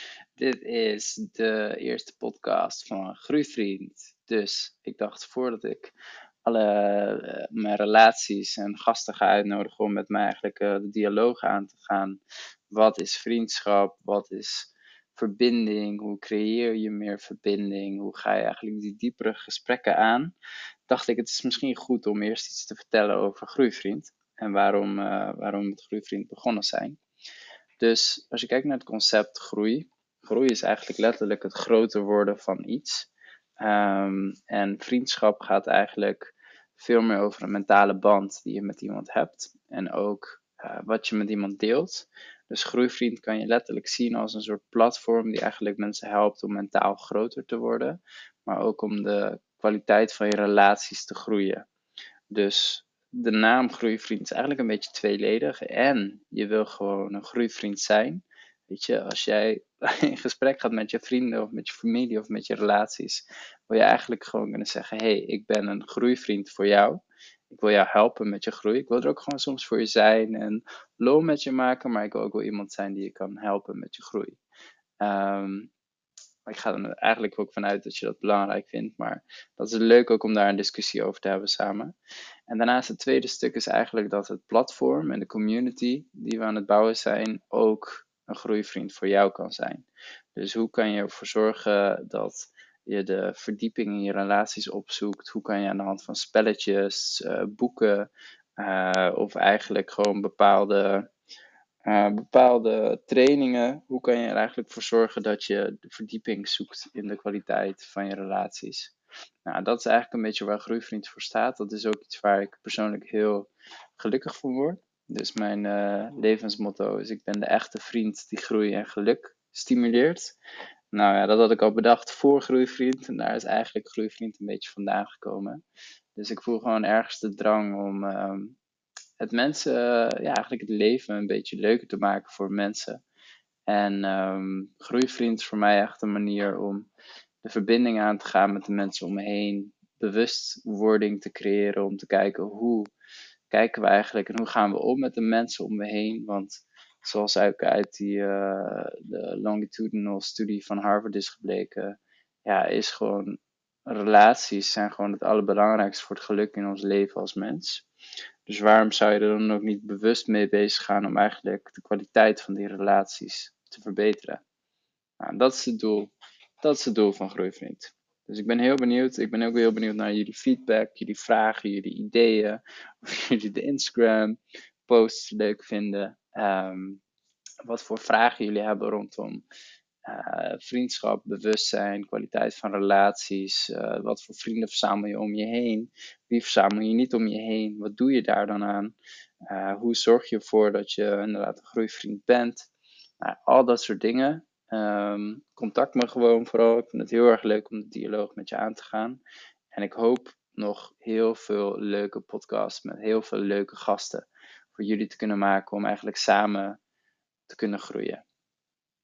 Dit is de eerste podcast van Groeivriend. Dus ik dacht voordat ik alle uh, mijn relaties en gasten ga uitnodigen om met mij eigenlijk uh, de dialoog aan te gaan. Wat is vriendschap? Wat is verbinding? Hoe creëer je meer verbinding? Hoe ga je eigenlijk die diepere gesprekken aan? Dacht ik, het is misschien goed om eerst iets te vertellen over Groeivriend en waarom, uh, waarom met Groeivriend begonnen zijn. Dus als je kijkt naar het concept groei, groei is eigenlijk letterlijk het groter worden van iets. Um, en vriendschap gaat eigenlijk veel meer over een mentale band die je met iemand hebt. En ook uh, wat je met iemand deelt. Dus Groeivriend kan je letterlijk zien als een soort platform die eigenlijk mensen helpt om mentaal groter te worden. Maar ook om de kwaliteit van je relaties te groeien. Dus de naam groeivriend is eigenlijk een beetje tweeledig. En je wil gewoon een groeivriend zijn. Weet je, als jij in gesprek gaat met je vrienden of met je familie of met je relaties, wil je eigenlijk gewoon kunnen zeggen: Hé, hey, ik ben een groeivriend voor jou. Ik wil jou helpen met je groei. Ik wil er ook gewoon soms voor je zijn en lol met je maken, maar ik wil ook wel iemand zijn die je kan helpen met je groei. Um, ik ga er eigenlijk ook vanuit dat je dat belangrijk vindt, maar dat is leuk ook om daar een discussie over te hebben samen. En daarnaast het tweede stuk is eigenlijk dat het platform en de community die we aan het bouwen zijn ook een groeivriend voor jou kan zijn. Dus hoe kan je ervoor zorgen dat je de verdieping in je relaties opzoekt? Hoe kan je aan de hand van spelletjes, uh, boeken uh, of eigenlijk gewoon bepaalde uh, bepaalde trainingen. Hoe kan je er eigenlijk voor zorgen dat je de verdieping zoekt in de kwaliteit van je relaties? Nou, dat is eigenlijk een beetje waar Groeivriend voor staat. Dat is ook iets waar ik persoonlijk heel gelukkig van word. Dus mijn uh, levensmotto is: ik ben de echte vriend die groei en geluk stimuleert. Nou ja, dat had ik al bedacht voor Groeivriend. En daar is eigenlijk Groeivriend een beetje vandaan gekomen. Dus ik voel gewoon ergens de drang om uh, het mensen, ja, eigenlijk het leven een beetje leuker te maken voor mensen. En um, Groeivriend is voor mij echt een manier om de verbinding aan te gaan met de mensen om me heen. Bewustwording te creëren om te kijken hoe kijken we eigenlijk en hoe gaan we om met de mensen om me heen. Want zoals ook uit die uh, de longitudinal studie van Harvard is gebleken, ja, is gewoon relaties zijn gewoon het allerbelangrijkste voor het geluk in ons leven als mens. Dus waarom zou je er dan ook niet bewust mee bezig gaan om eigenlijk de kwaliteit van die relaties te verbeteren? Nou, dat is het doel. Dat is het doel van Groeivriend. Dus ik ben heel benieuwd. Ik ben ook heel benieuwd naar jullie feedback, jullie vragen, jullie ideeën. Of jullie de Instagram posts leuk vinden. Um, wat voor vragen jullie hebben rondom uh, vriendschap, bewustzijn, kwaliteit van relaties. Uh, wat voor vrienden verzamel je om je heen? Wie verzamel je niet om je heen? Wat doe je daar dan aan? Uh, hoe zorg je ervoor dat je inderdaad een groeivriend bent? Nou, al dat soort dingen. Um, contact me gewoon vooral. Ik vind het heel erg leuk om de dialoog met je aan te gaan. En ik hoop nog heel veel leuke podcasts met heel veel leuke gasten voor jullie te kunnen maken om eigenlijk samen te kunnen groeien.